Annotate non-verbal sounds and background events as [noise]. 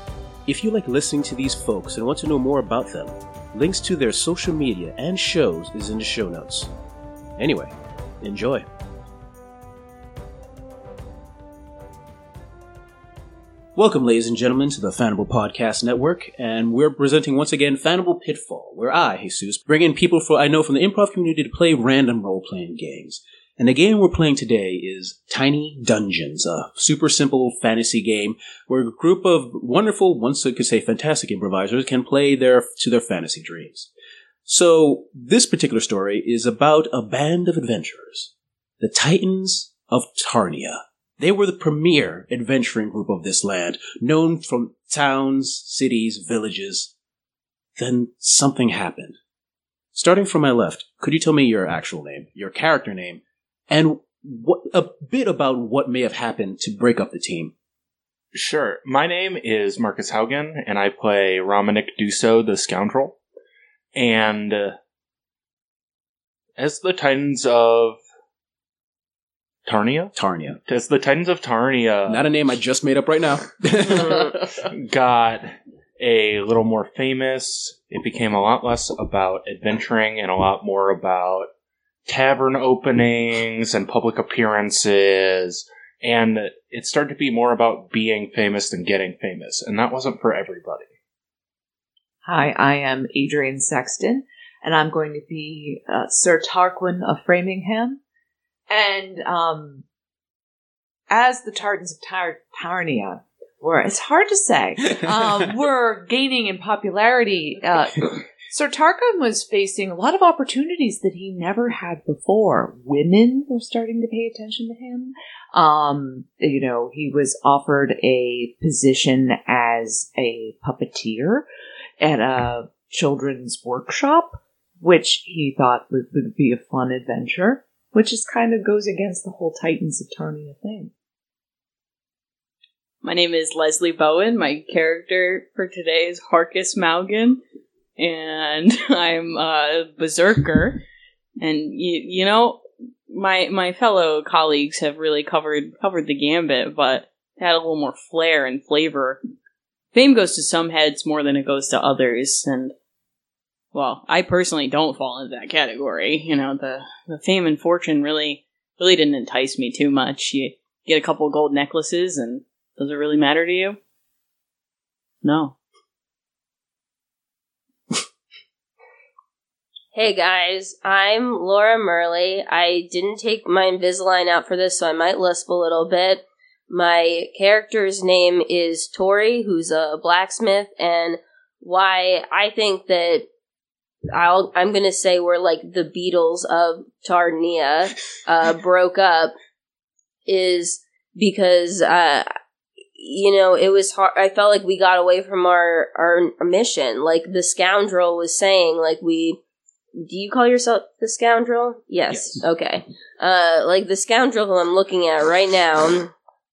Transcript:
If you like listening to these folks and want to know more about them, links to their social media and shows is in the show notes. Anyway, enjoy. Welcome, ladies and gentlemen, to the Fanable Podcast Network, and we're presenting once again Fanable Pitfall, where I, Jesus, bring in people for I know from the improv community to play random role-playing games. And the game we're playing today is Tiny Dungeons, a super simple fantasy game where a group of wonderful, once I could say fantastic improvisers can play their to their fantasy dreams. So this particular story is about a band of adventurers, the Titans of Tarnia. They were the premier adventuring group of this land, known from towns, cities, villages. Then something happened. Starting from my left, could you tell me your actual name, your character name, and what, a bit about what may have happened to break up the team? Sure. My name is Marcus Haugen, and I play Romanic Duso, the scoundrel. And uh, as the Titans of Tarnia? Tarnia. As the Titans of Tarnia Not a name I just made up right now. [laughs] got a little more famous, it became a lot less about adventuring and a lot more about tavern openings and public appearances. And it started to be more about being famous than getting famous. And that wasn't for everybody. Hi, I am Adrian Sexton, and I'm going to be uh, Sir Tarquin of Framingham. And um, as the Tartans of Tar- Tarnia, were it's hard to say, [laughs] um, were gaining in popularity. Uh, Sir Tarquin was facing a lot of opportunities that he never had before. Women were starting to pay attention to him. Um, you know, he was offered a position as a puppeteer at a children's workshop, which he thought would, would be a fun adventure, which is kind of goes against the whole Titans of Tarnia thing. My name is Leslie Bowen. My character for today is Harkus Maugan, and [laughs] I'm a berserker. And you, you know, my my fellow colleagues have really covered covered the gambit, but had a little more flair and flavor. Fame goes to some heads more than it goes to others, and well, I personally don't fall into that category. You know, the the fame and fortune really really didn't entice me too much. You get a couple gold necklaces and does it really matter to you? No. Hey guys, I'm Laura Murley. I didn't take my Invisalign out for this, so I might lisp a little bit. My character's name is Tori, who's a blacksmith, and why I think that I'll, I'm gonna say we're like the Beatles of Tarnia, uh, [laughs] broke up is because, uh, you know, it was hard. I felt like we got away from our, our, our mission. Like the scoundrel was saying, like we, do you call yourself the scoundrel? Yes. Yes. Okay. Uh, like the scoundrel who I'm looking at right now,